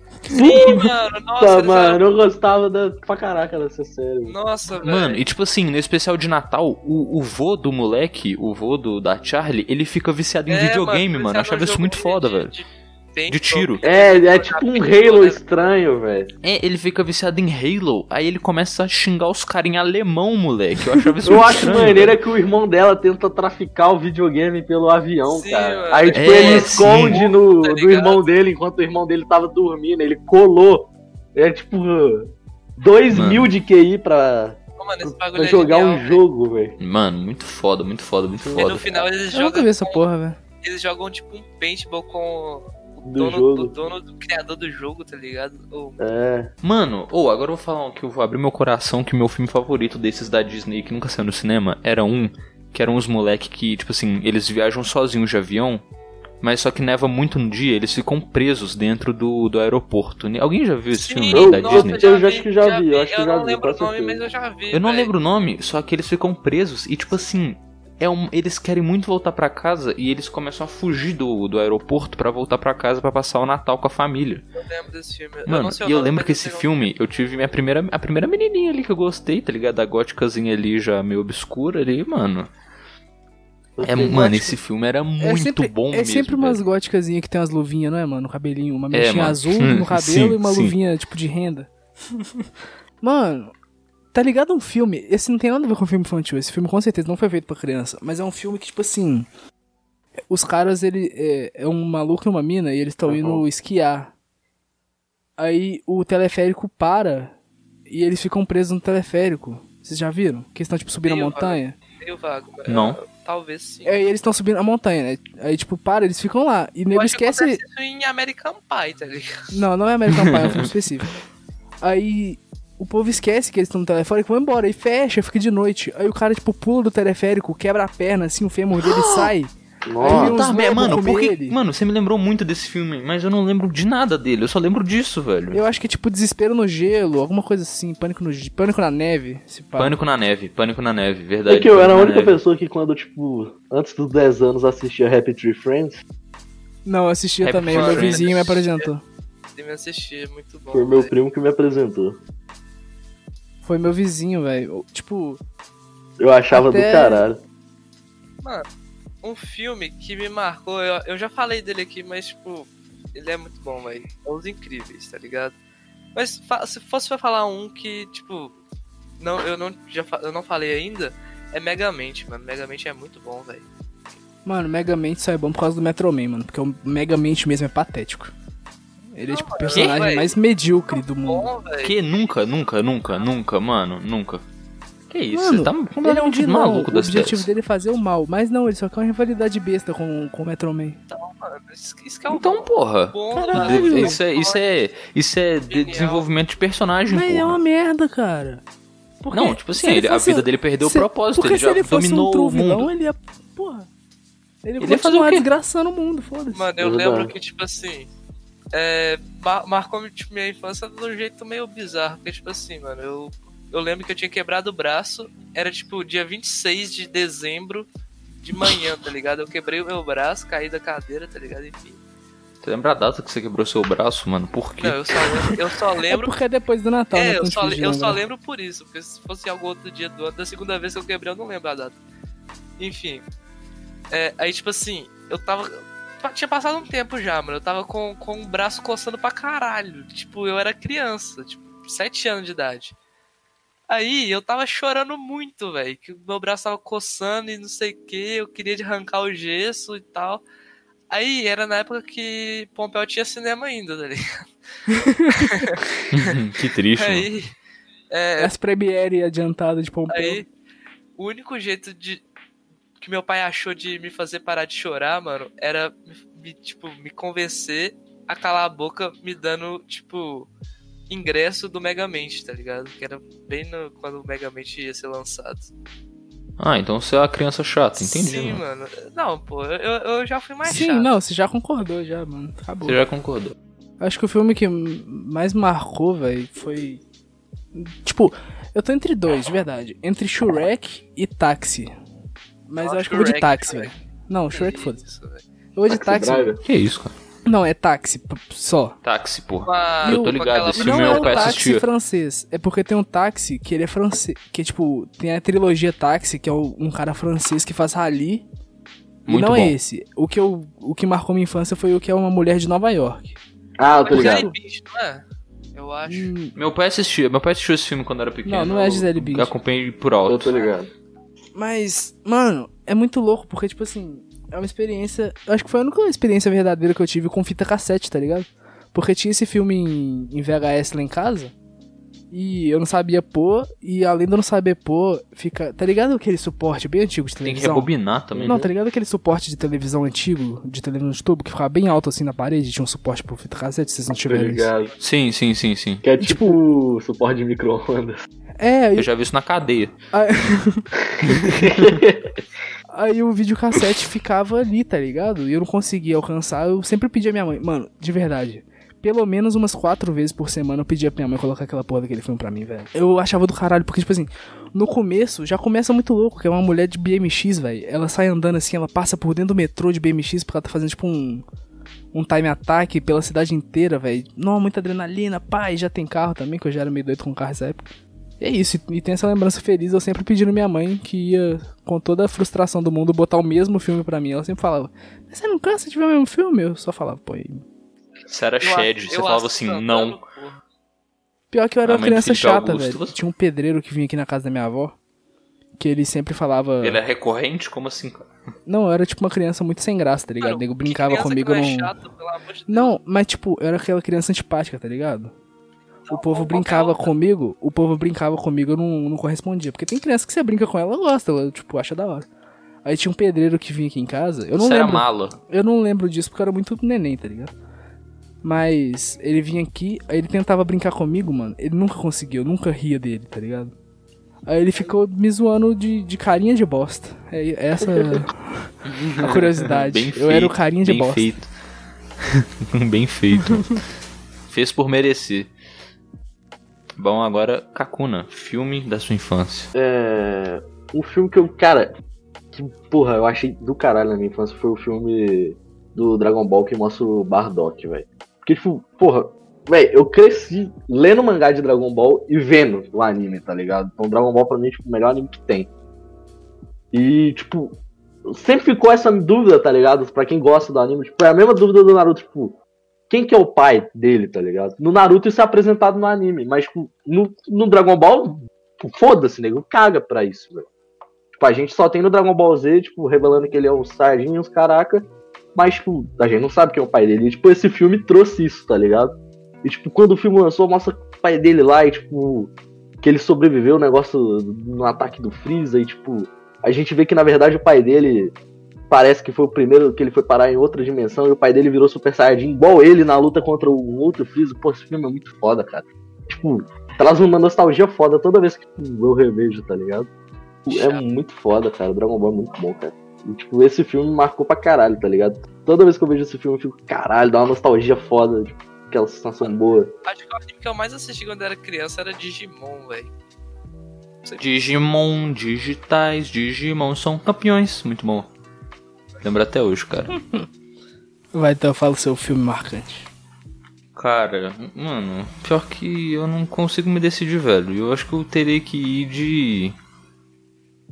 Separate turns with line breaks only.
Sim, mano, nossa,
Tá,
eles eram-
mano, eu gostava da, pra caraca dessa série. mano.
nossa, velho.
Mano, e tipo assim, no especial de Natal, o, o vô do moleque, o vô do, da Charlie, ele fica viciado em
É,
videogame, mano. Eu
eles eram
achava isso
jogo
muito
de-
foda,
de-
velho.
De,
De tiro.
É, é tipo um Halo estranho, velho.
É, ele fica viciado em Halo, aí ele começa a xingar os caras em alemão, moleque. Eu achava isso
Eu
muito
acho
estranho,
maneira
velho.
que o irmão dela tenta traficar o videogame pelo avião,
Sim,
cara.
mano.
Aí, tipo,
É,
ele
sim.
esconde no,
Tá
do irmão dele enquanto o irmão dele tava dormindo. Ele colou. É tipo. 2
Mano.
mil de QI pra,
Pô, Mano, esse
pra
bagulho é
jogar
genial,
um
velho.
jogo, velho.
Mano, muito foda, muito foda, muito
E
foda.
no final eles
Eu nunca
jogam,
vi essa porra, velho.
eles jogam tipo um paintball com o
Do
dono
jogo.
do dono do criador do jogo, tá ligado? Ô,
É.
Mano, ou agora eu vou falar um que eu vou abrir meu coração que meu filme favorito desses da Disney que nunca saiu no cinema era um que eram uns moleque que, tipo assim, eles viajam sozinhos de avião, mas só que neva muito no dia, eles ficam presos dentro do, do aeroporto. Ni- Alguém já viu esse filme
eu-
da
nossa,
Disney?
eu já acho que já vi, eu acho que já
não
vi,
lembro o
com
nome,
certeza.
mas eu já vi.
Eu não
velho.
lembro o nome, só que eles ficam presos e tipo assim, é um, eles querem muito voltar pra casa e eles começam a fugir do, do aeroporto pra voltar pra casa pra passar o Natal com a família.
Eu lembro desse filme. eu
Mano,
não sei o
e eu
nome,
lembro
mas
que esse
sei o
filme eu tive minha primeira a primeira menininha ali que eu gostei, tá ligado? A góticazinha ali já meio obscura ali, mano. É, mano, esse filme era muito
é sempre,
bom
É
mesmo.
sempre umas
velho.
góticasinhas que tem umas luvinhas, não é, mano? No cabelinho. Uma mexinha
mano.
azul no cabelo
Sim,
e uma
sim.
luvinha tipo de renda. mano, tá ligado um filme? Esse não tem nada a ver com filme infantil. Esse filme com certeza não foi feito pra criança. Mas é um filme que, tipo assim. Os caras, ele. É, é um maluco e uma mina e eles estão
Tá
Uhum.
indo esquiar. Aí o teleférico para e eles ficam presos no teleférico. Vocês já viram? Que eles estão, tipo, subindo a
Sim, eu-
montanha.
nome. Eu vago, velho.
Não.
Talvez sim.
Aí eles estão subindo a montanha, né? Aí, tipo, para, eles ficam lá. E o
Eu
nego
acho que
esquece.
acontece isso em American Pie, tá ligado?
Não, não é American Pie, é um filme específico. Aí o povo esquece que eles estão no teleférico, vão embora, e fecha, fica de noite. Aí o cara, tipo, pula do teleférico, quebra a perna, assim, o fêmur dele sai.
Nossa,
Aí uns
Tá, mas,
lobos
mano,
comer
porque,
ele.
mano, você me lembrou muito desse filme, mas eu não lembro de nada dele, eu só lembro disso, velho.
Eu acho que é tipo desespero no gelo, alguma coisa assim, pânico no ge- pânico na neve, se pá.
Pânico na neve, pânico na neve, verdade.
é que eu
Pânico
era a
na
única
Neve.
pessoa que quando, tipo, antes dos 10 anos assistia Happy Tree Friends.
Não, eu assistia
Happy
também, o meu
Friends.
vizinho me apresentou.
Você me assistir, é muito bom.
Foi meu
velho.
primo que me apresentou.
Foi meu vizinho, velho. Tipo,
Eu achava
Até-
do caralho.
Um filme que me marcou, eu, eu já falei dele aqui, mas tipo, ele é muito bom, velho. É Os Incríveis, tá ligado? Mas fa- se fosse pra falar um que, tipo, não, eu, não, já, fa- eu não falei ainda, é Megamente, mano. Megamente é muito bom, velho.
mano, Megamente só é bom por causa do Metro Man, mano, porque o Megamente mesmo é patético. Ele é tipo o personagem
velho.
mais medíocre do mundo.
Bom, velho.
Que nunca, nunca, nunca, nunca, mano, nunca. Que isso,
Mano,
você tá
Ele é um
completamente
vilão,
maluco
o
das
objetivo
ideias.
dele é fazer o mal, mas não, ele só quer uma rivalidade besta com, com o Metro Man.
Mano, isso, isso que é um
Então, porra.
bom,
Caralho.
velho.
Isso é, isso é, isso é de-
Genial.
desenvolvimento de personagem,
Mas é
porra.
uma merda, cara. Porque
Não, tipo assim,
se
ele-
fosse- um-
a vida dele perdeu o
se-
propósito,
porque
ele
se
já
ele fosse
dominou
um
o
true
mundo.
vilão, ele ia, porra, ele,
Ele
ia
ia fazer o
continuar
quê?
desgraçando o mundo, foda-se.
Mano, eu
Verdade.
lembro que, tipo assim, é, mar- marcou tipo, minha infância de um jeito meio bizarro. Porque, tipo assim, mano, eu, eu lembro que eu tinha quebrado o braço. Era tipo dia 26 de dezembro de manhã, tá ligado? Eu quebrei o meu braço, caí da cadeira, tá ligado? Enfim.
Você lembra a data que você quebrou seu braço, mano? Por quê?
Não, eu só lembro. Eu só
É
lembro
porque é depois do Natal, né?
é, eu
Tanto
só,
que
eu
gira,
só
né?
lembro por isso, porque se fosse algum outro dia do ano, da segunda vez que eu quebrei, eu não lembro a data. Enfim. É, aí, tipo assim, eu tava. pa- Tinha passado um tempo já, mano. Eu tava com, com o braço coçando pra caralho. Tipo, eu era criança, tipo, sete anos de idade. Aí eu tava chorando muito, velho. Que o meu braço tava coçando e não sei o que. Eu queria de arrancar o gesso e tal. Aí era na época que Pompeu tinha cinema ainda, tá ligado?
que triste, mano.
Aí. É,
As Premiere adiantadas de Pompeu.
Aí, o único jeito de que meu pai achou de me fazer parar de chorar, mano, era me, tipo, me convencer a calar a boca me dando, tipo, ingresso do Megamente, tá ligado? Que era bem no- quando o Megamente ia ser lançado.
Ah, então você é uma criança chata, entendi,
Sim,
mano.
mano. Não, pô, eu, eu já fui mais
Sim,
chato.
não, você já concordou já, mano. Acabou.
Você já concordou.
Acho que o filme que mais marcou, velho, foi. Tipo, eu tô entre dois, de verdade. Entre Shrek e Táxi. Mas
Ah,
eu acho que eu vou de
Shrek,
táxi,
Shrek.
velho. Não, Shrek
Que
foda-se.
isso, velho.
Eu vou de táxi.
Driver?
Que isso, cara?
Não, é táxi p- só.
Táxi, porra.
Com a-
Eu tô
com
ligado,
aquela
esse
E
filme
não
música-
meu
é o
pai
táxi
assistia.
francês. É porque tem um táxi que ele é francês. Que é tipo, tem a trilogia táxi, que é o- um cara francês que faz rally. e
Muito
não
bom.
é esse. O que, eu, o que marcou minha infância foi o que é uma mulher de Nova York.
Ah, eu tô
Aquela
ligado.
Beach, não é? Eu acho.
Hum,
Meu pai assistia, meu pai assistiu esse filme quando era pequeno.
Não, não é
eu
Gisele Bündchen.
Acompanhei por
Eu tô
alto.
ligado.
Mas, mano, é muito louco, porque, tipo assim, é uma experiência. eu Acho que foi a única experiência verdadeira que eu tive com fita cassete, tá ligado? Porque tinha esse filme em, em VHS lá em casa. E eu não sabia pôr, e além de eu não saber pôr, fica. Tá ligado aquele suporte bem antigo de
Tem que
televisão?
rebobinar também.
Não,
né?
tá ligado aquele suporte de televisão antigo, de televisão de tubo, que ficava bem alto assim na parede, tinha um suporte pro fita cassete, se vocês não
Tô
tiverem isso.
ligado.
Sim, sim, sim, sim.
Que é tipo suporte de micro-ondas.
É,
Eu já vi isso na cadeia.
Aí o videocassete ficava ali, tá ligado? E eu não conseguia alcançar. Eu sempre pedia à minha mãe, mano, de verdade. Pelo menos umas quatro vezes por semana eu pedia pra minha mãe colocar aquela porra daquele filme pra mim, velho. Eu achava do caralho, porque, tipo assim, no começo já começa muito louco, que é uma mulher de BMX, velho. Ela sai andando assim, ela passa por dentro do metrô de BMX porque ela tá fazendo, tipo, um. Um time attack pela cidade inteira, velho. Não, muita adrenalina, pai, já tem carro também, que eu já era meio doido com carro nessa época. E é isso, e tem essa lembrança feliz, eu sempre pedindo minha mãe que ia, com toda a frustração do mundo, botar o mesmo filme pra mim. Ela sempre falava, mas você não cansa de ver o mesmo filme? Eu só falava, pô. e-
Você era É Shed,
eu
você falava
acho
assim,
Santana,
não.
porra.
Pior que eu era
A
uma
mãe do
criança
Felipe
chata,
Augusto,
velho.
você-
Tinha um pedreiro que vinha aqui na casa da minha avó, que ele sempre falava...
Ele é recorrente? Como assim, cara?
Não, eu era tipo uma criança muito sem graça, tá ligado?
Mano,
O nego
que
brincava
criança que
comigo
não
num...
é chata, pelo amor de Deus.
Não, mas tipo, eu era aquela criança antipática, tá ligado? O povo
qualquer
brincava
outra.
comigo, o povo brincava comigo, eu não, não correspondia. Porque tem criança que você brinca com ela, ela gosta, ela, tipo, acha da hora. Aí tinha um pedreiro que vinha aqui em casa, eu não
você era
lembro.
mala.
Eu não lembro disso porque eu era muito neném, tá ligado? Mas ele vinha aqui, aí ele tentava brincar comigo, mano. Ele nunca conseguiu, eu nunca ria dele, tá ligado? Aí ele ficou me zoando de, de carinha de bosta. É essa a curiosidade.
Bem
eu
feito,
era o carinha de
bem
bosta.
Feito. bem feito. Fez por merecer. Bom, agora, Kakuna, filme da sua infância.
É. Um filme que eu, cara. Que porra, eu achei do caralho na minha infância foi o filme do Dragon Ball que mostra o Bardock, velho. Porque, tipo, porra, velho, eu cresci lendo mangá de Dragon Ball e vendo o anime, tá ligado? Então, Dragon Ball pra mim é tipo, o melhor anime que tem. E, tipo, sempre ficou essa dúvida, tá ligado? Pra quem gosta do anime, tipo, é a mesma dúvida do Naruto, tipo, quem que é o pai dele, tá ligado? No Naruto isso é apresentado no anime, mas tipo, no, no Dragon Ball, tipo, foda-se, nego, caga pra isso, velho. Tipo, a gente só tem no Dragon Ball Z, tipo, revelando que ele é um Saiyajin, uns caraca, mas, tipo, a gente não sabe quem é o pai dele. E, tipo, esse filme trouxe isso, tá ligado? E, tipo, quando o filme lançou, mostra o pai dele lá e, tipo, que ele sobreviveu o negócio no ataque do Freeza e, tipo, a gente vê que, na verdade, o pai dele parece que foi o primeiro que ele foi parar em outra dimensão e o pai dele virou Super Saiyajin igual ele na luta contra um outro Freeza. Pô, esse filme é muito foda, cara. Tipo, traz uma nostalgia foda toda vez que eu revejo, tá ligado? Tipo, É muito foda, cara. Dragon Ball é muito bom, cara. E, tipo, esse filme me marcou pra caralho, tá ligado? Toda vez que eu vejo esse filme, eu fico, caralho, dá uma nostalgia foda, tipo, aquela sensação boa.
Acho que o anime que eu mais assisti quando era criança era Digimon, velho.
Digimon, digitais, Digimon são campeões. Muito bom. Lembra até hoje, cara.
Vai então, fala o seu filme marcante.
Cara, mano, pior que eu não consigo me decidir, velho. Eu acho que eu terei que ir de.